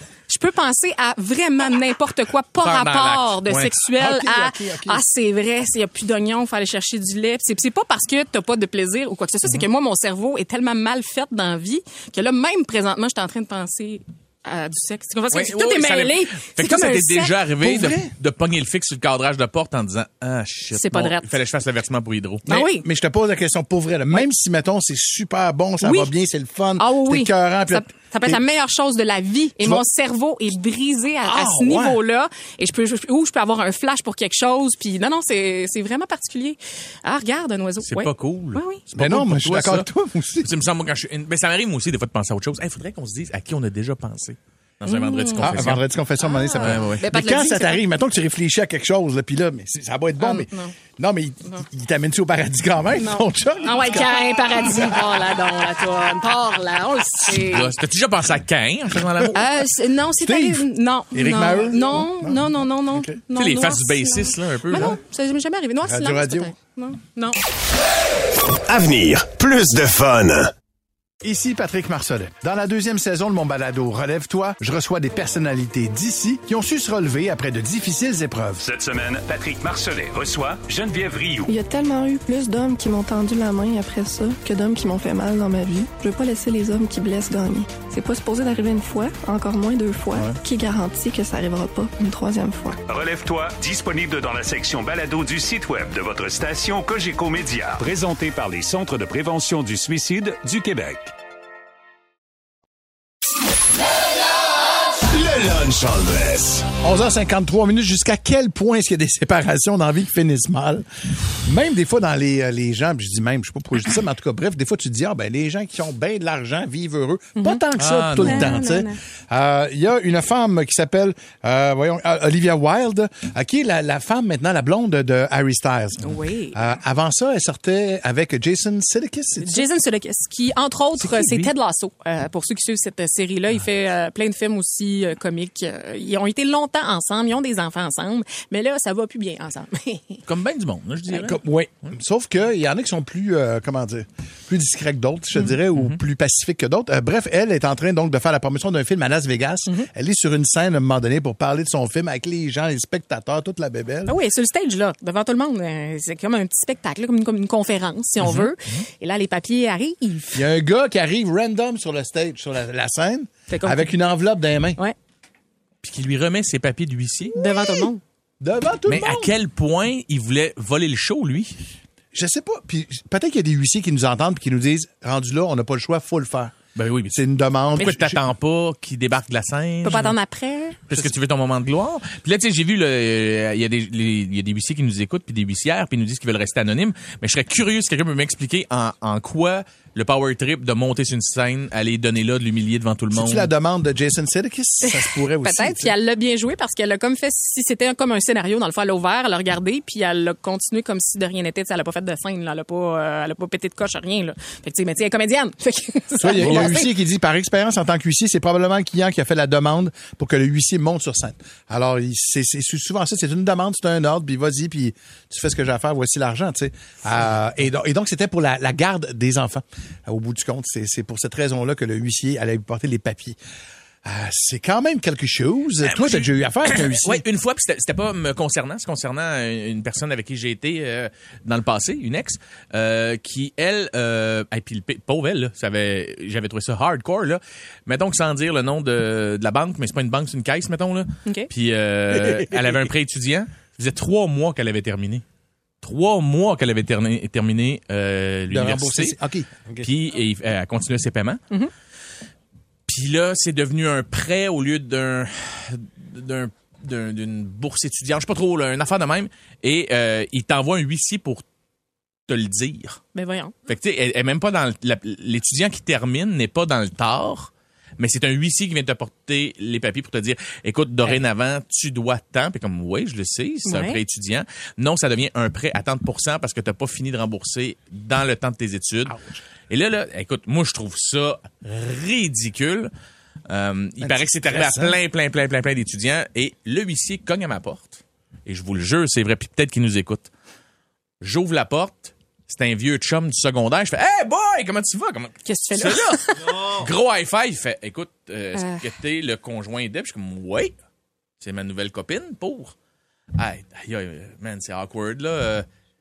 je peux penser à vraiment n'importe quoi, pas rapport de ouais. sexuel Ok, à ah c'est vrai, s'il y a plus d'oignons, faut aller chercher du lait. Puis C'est c'est pas parce que t'as pas de plaisir ou quoi que ce soit, Mhm. c'est que moi mon cerveau est tellement mal fait dans la vie que là même présentement, je suis en train de penser à du sexe. Parce que tout est mêlé. Fait que toi, comme ça t'est déjà arrivé de, de pogner le fixe sur le cadrage de porte en disant Ah shit. C'est pas bon. Il fallait que je fasse le versement pour Hydro. Ah Mais, oui. mais je te pose la question pour vrai. là. Même si, mettons, c'est super bon, ça Oui. va bien, c'est le fun, Ah oui, c'est écœurant, Ça- Ça peut être la meilleure chose de la vie. Et Tu mon vas- cerveau est brisé à, à Ah, ce ouais. niveau-là. Et je peux, je- ou je peux avoir un flash pour quelque chose. Puis non, non, c'est, c'est vraiment particulier. Ah, regarde un oiseau. C'est Ouais. pas cool. Oui, oui. Pas Ben non, cool pour je suis d'accord ça. avec toi, aussi. Ça me semble, moi, quand je suis- ben, ça m'arrive, moi aussi, des fois, de penser à autre chose. Il faudrait qu'on se dise à qui on a déjà pensé dans un vendredi Ah, confession. vendredi confession, à un moment donné, ça Ouais, peut- ouais, Mais l'a quand ça t'arrive, mettons que tu réfléchis à quelque chose, là, puis là, mais ça va être bon, Ah, mais non. non, mais il, il t'amène-tu au paradis quand même, ton chum? Ah ouais, Cain, paradis, par là, donc, la toile, par là, on le sait. Là, T'as déjà pensé à Cain en faisant l'amour? Euh, non, c'est arrivé. Non. Éric non, Maheu? Non, non, non, non, non. Ok. non Tu sais, les faces du bassiste, là, un peu, Mais là. non, ça m'est jamais arrivé. Noir Radio silence, Radio? Non, non. Avenir, plus de fun. Ici Patrick Marcelet. Dans la deuxième saison de mon balado Relève-toi, je reçois des personnalités d'ici qui ont su se relever après de difficiles épreuves. Cette semaine, Patrick Marcelet reçoit Geneviève Rioux. Il y a tellement eu plus d'hommes qui m'ont tendu la main après ça que d'hommes qui m'ont fait mal dans ma vie. Je veux pas laisser les hommes qui blessent gagner. C'est pas supposé d'arriver une fois, encore moins deux fois. Qui garantit que ça arrivera pas une troisième fois? Relève-toi, disponible dans la section balado du site web de votre station Cogeco Média. Présenté par les Centres de prévention du suicide du Québec. Le lunch en dress. 11h53 minutes, jusqu'à quel point est-ce qu'il y a des séparations dans la vie qui finissent mal? Même des fois dans les, euh, les gens, puis je dis même, je sais pas pourquoi je dis ça, mais en tout cas, bref, des fois tu te dis, ah ben les gens qui ont bien de l'argent vivent heureux. Pas tant que ça Ah, tout non. le temps, tu sais. Euh, Il y a une femme qui s'appelle, euh, voyons, Olivia Wilde, euh, qui est la, la femme maintenant, la blonde de Harry Styles. Oui. Euh, avant ça, elle sortait avec Jason Sudeikis? Jason Sudeikis, qui, entre autres, C'est? Ted Lasso. Euh, pour ceux qui suivent cette série-là, il fait euh, plein de films aussi euh, comiques. Euh, ils ont été longtemps ensemble, ils ont des enfants ensemble, mais là, ça va plus bien ensemble. Comme bien du monde, là, je dirais. Comme- oui. Sauf qu'il y en a qui sont plus, euh, comment dire, plus discrets que d'autres, je dirais, ou plus pacifiques que d'autres. Euh, bref, elle est en train donc de faire la promotion d'un film à Las Vegas. Elle est sur une scène à un moment donné pour parler de son film avec les gens, les spectateurs, toute la bébelle. Ah oui, sur le stage, là, devant tout le monde. C'est comme un petit spectacle, comme, une, comme une conférence, si on veut. Et là, les papiers arrivent. Il y a un gars qui arrive random sur le stage, sur la, la scène, avec une enveloppe dans les mains. Ouais, Puis qui lui remet ses papiers d'huissier. devant tout le monde. Devant tout Mais le à monde. quel point il voulait voler le show, lui? Je sais pas. Puis peut-être qu'il y a des huissiers qui nous entendent et qui nous disent, rendu là, on n'a pas le choix, faut le faire. Ben oui, mais C'est une demande. pourquoi tu t'attends pas qu'il débarque de la scène? Tu peux pas attendre après. Parce que tu veux ton moment de gloire. Puis là, tu sais, j'ai vu, le- euh, il y a des, les- il y a des huissiers qui nous écoutent, puis des huissières, puis ils nous disent qu'ils veulent rester anonymes. Mais je serais curieux si quelqu'un peut m'expliquer en, en quoi le power trip de monter sur une scène, aller donner là, de l'humilier devant tout le monde. C'est-tu la demande de Jason Sudeikis? Ça se pourrait aussi. Peut-être, puis elle l'a bien joué parce qu'elle a comme fait, si c'était comme un scénario, dans le fond, elle l'a ouvert, elle l'a regardé, puis elle a continué comme si de rien n'était. Elle a pas fait de scène, là. Elle a pas, euh, elle a pas pété de coche, rien, là. Fait que, tu sais, mais tu sais, elle est comédienne. Fait que Tu ça vois, Il y a, huissier qui dit, par expérience en tant qu'huissier, c'est probablement le client qui a fait la demande pour que le huissier monte sur scène. Alors, c'est souvent ça, c'est une demande, c'est un ordre, puis vas-y, puis tu fais ce que j'ai à faire, voici l'argent, tu sais. Euh, et, donc, et donc, c'était pour la, la garde des enfants. Au bout du compte, c'est c'est pour cette raison-là que le huissier allait lui porter les papiers. Euh, c'est quand même quelque chose. Toi, t'as déjà eu affaire avec un huissier. Oui, une fois, puis c'était pas me concernant, c'est concernant une personne avec qui j'ai été euh, dans le passé, une ex, euh, qui elle, euh, et puis le pauvre elle, là, ça avait, j'avais trouvé ça hardcore là. Mettons que sans dire le nom de, de la banque, mais c'est pas une banque, c'est une caisse, mettons là. Puis euh, elle avait un prêt étudiant. Ça faisait trois mois qu'elle avait terminé. Trois mois qu'elle avait terminé, terminé euh, l'université. OK. Puis et, euh, elle continuait ses paiements. Puis là, c'est devenu un prêt au lieu d'un d'un- d'un- d'une bourse étudiante. Je sais pas trop, là, une affaire de même. Et euh, il t'envoie un huissier pour te le dire. Ben voyons. Fait que tu sais, elle, même pas dans l'étudiant qui termine n'est pas dans le tort. Mais c'est un huissier qui vient te porter les papiers pour te dire, écoute, dorénavant, tu dois tant. Puis comme, oui, je le sais, c'est un prêt étudiant. Non, ça devient un prêt à tant de parce que t'as pas fini de rembourser dans le temps de tes études. Et là, là, écoute, moi, je trouve ça ridicule. Euh, il Un paraît que c'est arrivé à plein, plein, plein, plein, plein d'étudiants. Et le huissier cogne à ma porte. Et je vous le jure, c'est vrai. Puis peut-être qu'il nous écoute. J'ouvre la porte. C'est un vieux chum du secondaire. Je fais Hey boy, comment tu vas? Comment... Qu'est-ce que tu fais là? C'est là? Gros high five. Il fait Écoute, euh, est-ce que t'es le conjoint d'Eb? Je suis comme Oui. C'est ma nouvelle copine pour. Aïe, man, c'est awkward là. Euh,